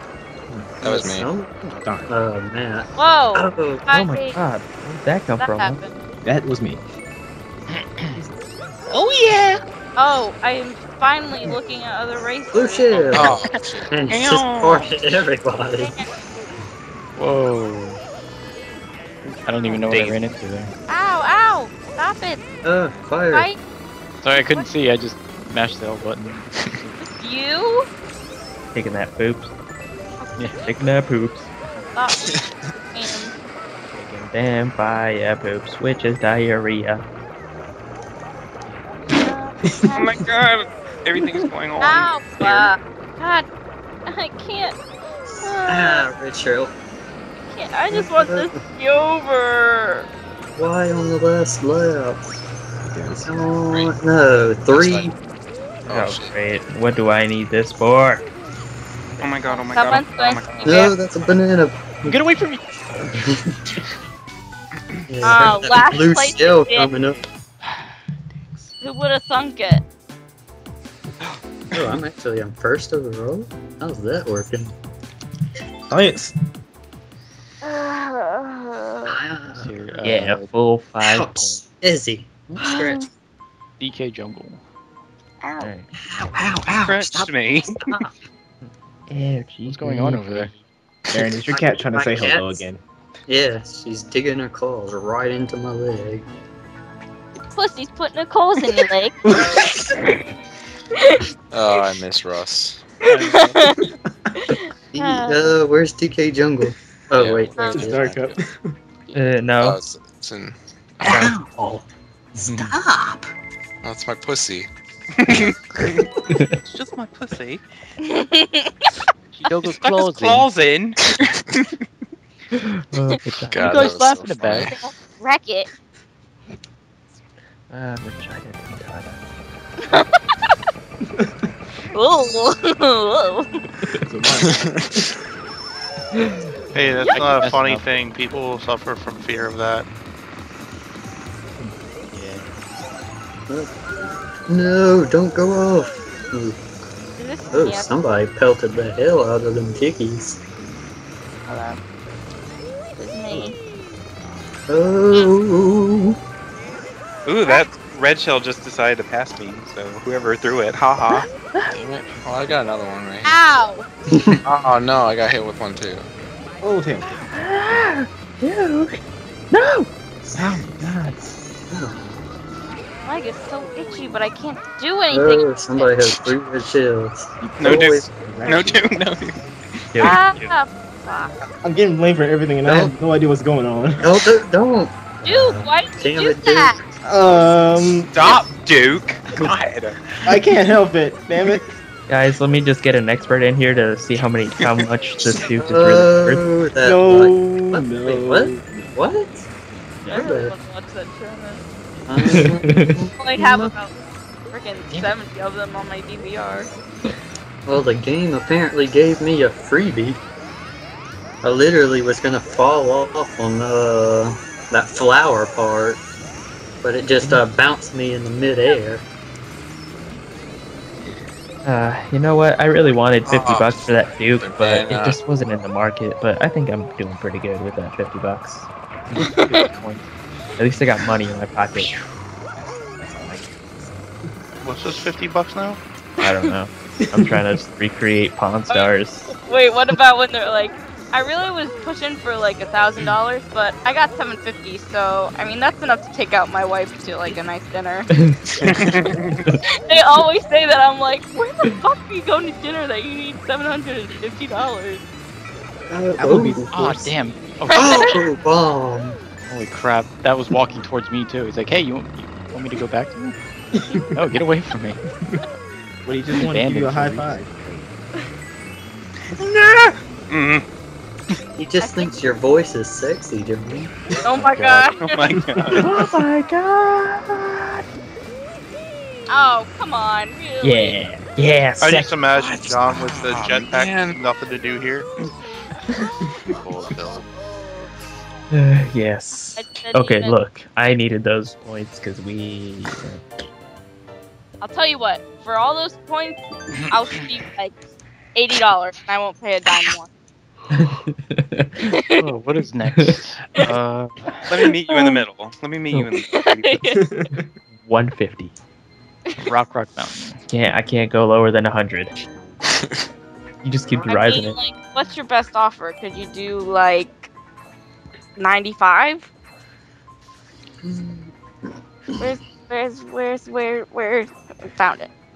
That was me. Some- Darn. Oh, man. Whoa! Oh, Oh my hate god. Where did that come that from? happened. That was me. Oh, yeah! Oh, I am finally looking at other races. blue shield. Oh, shit. And just Ow. everybody. Whoa. I don't even know what I ran into there. Ow! Ow! Stop it! Oh, fire. Fight Sorry, I couldn't see. I just mashed the L button. you! Taking that poops. Yeah. Taking that poops. Stop. and Taking them fire poops, which is diarrhea. Oh my god, everything's going on. Ow! here. Uh, God, I can't. Ah, Richard. can't. I just want this to be over. Why on the last lap? Because Come on. No, three. Oh, Oh, shit. great. What do I need this for? Oh my god, oh my god, Someone's oh going my to god. No, that's a banana. Get away from me! Yeah, Uh, last blue place shell coming up. Who would have thunk it? Oh, I'm actually on first overall. How's that working? science. Ah, Here, uh, yeah, full five ouch. points. Izzy. Scratch. DK Jungle. Ow. Alright. Ow, ow, ow. Scratched Stop. me. Stop. Ew, geez. What's going on over there? Aaron, is your cat trying to My say hello again? Yeah, she's digging her claws right into my leg. Pussy's putting her claws in your leg. Oh, I miss Russ. Uh, where's DK Jungle? Oh, Yeah. wait. there it Just is. dark up. Uh, Oh, no. it's, it's in. Ow! Stop! That's my pussy. It's just my pussy. She dug her He stuck claws in. claws in. Oh, good job. God, guys laughing so about? funny. Wreck it. Ah, vagina dentata. Ooh. Hey, that's not a funny thing. People suffer from fear of that. No, don't go off! Ooh. Is this Oh, yeah, somebody pelted the hell out of them tickies. hello. This is me. Oh, Ooh, that red shell just decided to pass me, so whoever threw it, haha. Damn it. Oh, I got another one right here. Ow! Oh, no, I got hit with one too. Hold him. No! No! Oh my god. My leg is so itchy, but I can't do anything. oh, somebody has three red shells. No, dude. No, dude, no, dude. Dude, Ah, fuck. I'm getting blamed for everything, and I have no idea what's going on. No, don't, don't! Dude, why did you do it, dude. that? Um, Stop, Duke. God. I can't help it. Damn it. Guys, let me just get an expert in here to see how many, how much this duke is really worth. Oh, No, like- no. Wait, what? What? I I only have about freaking 70 of them on my DVR. well, the game apparently gave me a freebie. I literally was gonna fall off on uh, that flower part, but it just uh, bounced me in the midair. Uh, you know what? I really wanted 50 Oh, bucks for that Duke, but it just wasn't in the market. But I think I'm doing pretty good with that 50 bucks. At least I got money in my pocket. What's this, 50 bucks now? I don't know. I'm trying to recreate Pawn Stars. Wait, what about when they're like, I really was pushing for like a thousand dollars, but I got seven fifty. So I mean, that's enough to take out my wife to like a nice dinner. they always say that I'm like, where the fuck are you going to dinner that you need seven hundred and fifty dollars? Uh, Applebee's, oh, of Oh damn! Oh, oh, bomb. Holy crap! That was walking towards me too. He's like, "Hey, you want, you want me to go back to him?" no, get away from me. But he just wanted to give you a high Bandit five. Mm. He just thinks your voice is sexy, Jimmy. Oh my god! Oh my god. oh my god! Oh come on, really? Yeah, yeah. I just imagine John with the Oh, jetpack, man. nothing to do here. Cool, Bill. Uh, yes. Okay, even- look, I needed those points because we. I'll tell you what. For all those points, I'll give you like eighty dollars, and I won't pay a dime more. Oh, what is next? Uh, Let me meet you in the middle. Let me meet you in the middle. 150. Rock Rock Mountain. Can't I can't go lower than 100. You just keep I rising mean, it. like, what's your best offer? Could you do like ninety-five? Where's, where's, where's, where, where? Found it.